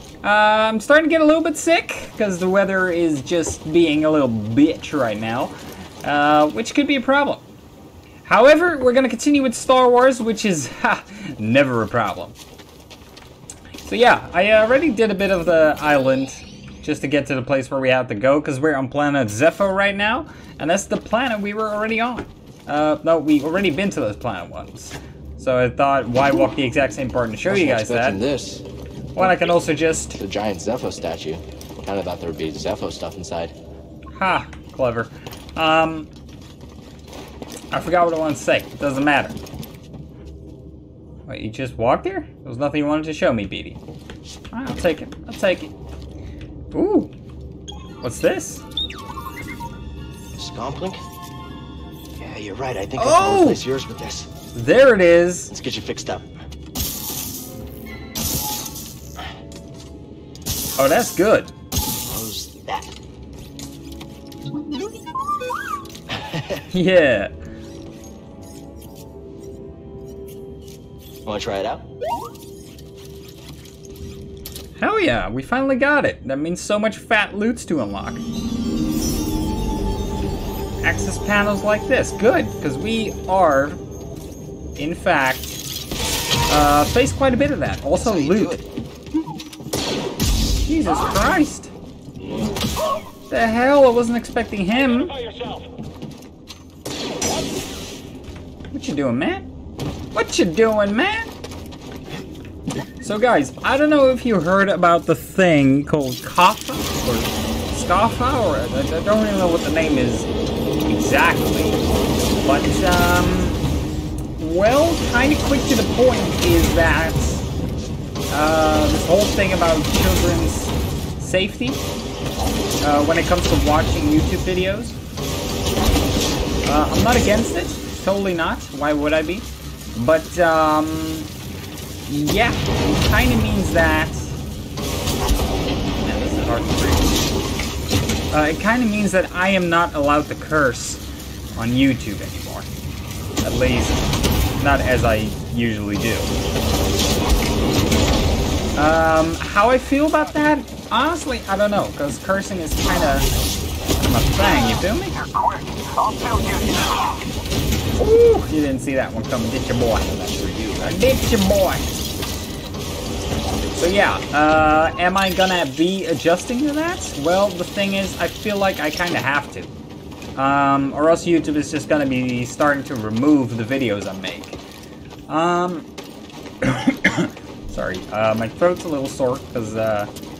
Uh, I'm starting to get a little bit sick because the weather is just being a little bitch right now, uh, which could be a problem. However, we're going to continue with Star Wars, which is ha, never a problem. So yeah, I already did a bit of the island just to get to the place where we have to go because we're on planet Zeffo right now, and that's the planet we were already on. Uh, no, we already been to this planet once. So I thought, why walk the exact same part and show you guys that? this. Well, I can also just... The giant Zeffo statue. I Kinda thought there would be Zeffo stuff inside. Ha, clever. Um, I forgot what I wanted to say. It doesn't matter. Wait, you just walked here? There was nothing you wanted to show me, BD. Alright, I'll take it. I'll take it. Ooh. What's this? Scomp link? Yeah, you're right. I think I Oh! can replace yours with this. There it is. Let's get you fixed up. Oh, that's good. How's that? Yeah. Wanna try it out? Hell yeah, we finally got it. That means so much fat loots to unlock. Access panels like this. Good, because we are, in fact, uh, face quite a bit of that. Also That's how you do loot. Jesus Christ. The hell? I wasn't expecting him. What you doing, man? What you doing, man? So guys, I don't know if you heard about the thing called Kaffa or Scaffa or I I don't even know what the name is exactly. But um well, kind of quick to the point is that uh, this whole thing about children's safety uh, when it comes to watching YouTube videos. Uh, I'm not against it, totally not. Why would I be? But um, yeah, it kind of means that. This is hard to read. Uh, it kind of means that I am not allowed to curse on YouTube anymore. At least, not as I usually do. Um, how I feel about that? Honestly, I don't know, because cursing is kind of a thing, you feel me? Ooh, you didn't see that one coming. Get your boy. Get your boy. So yeah, uh, am I gonna be adjusting to that? Well, the thing is, I feel like I kind of have to. Um, or else YouTube is just gonna be starting to remove the videos I make. Um, sorry, uh, my throat's a little sore because uh,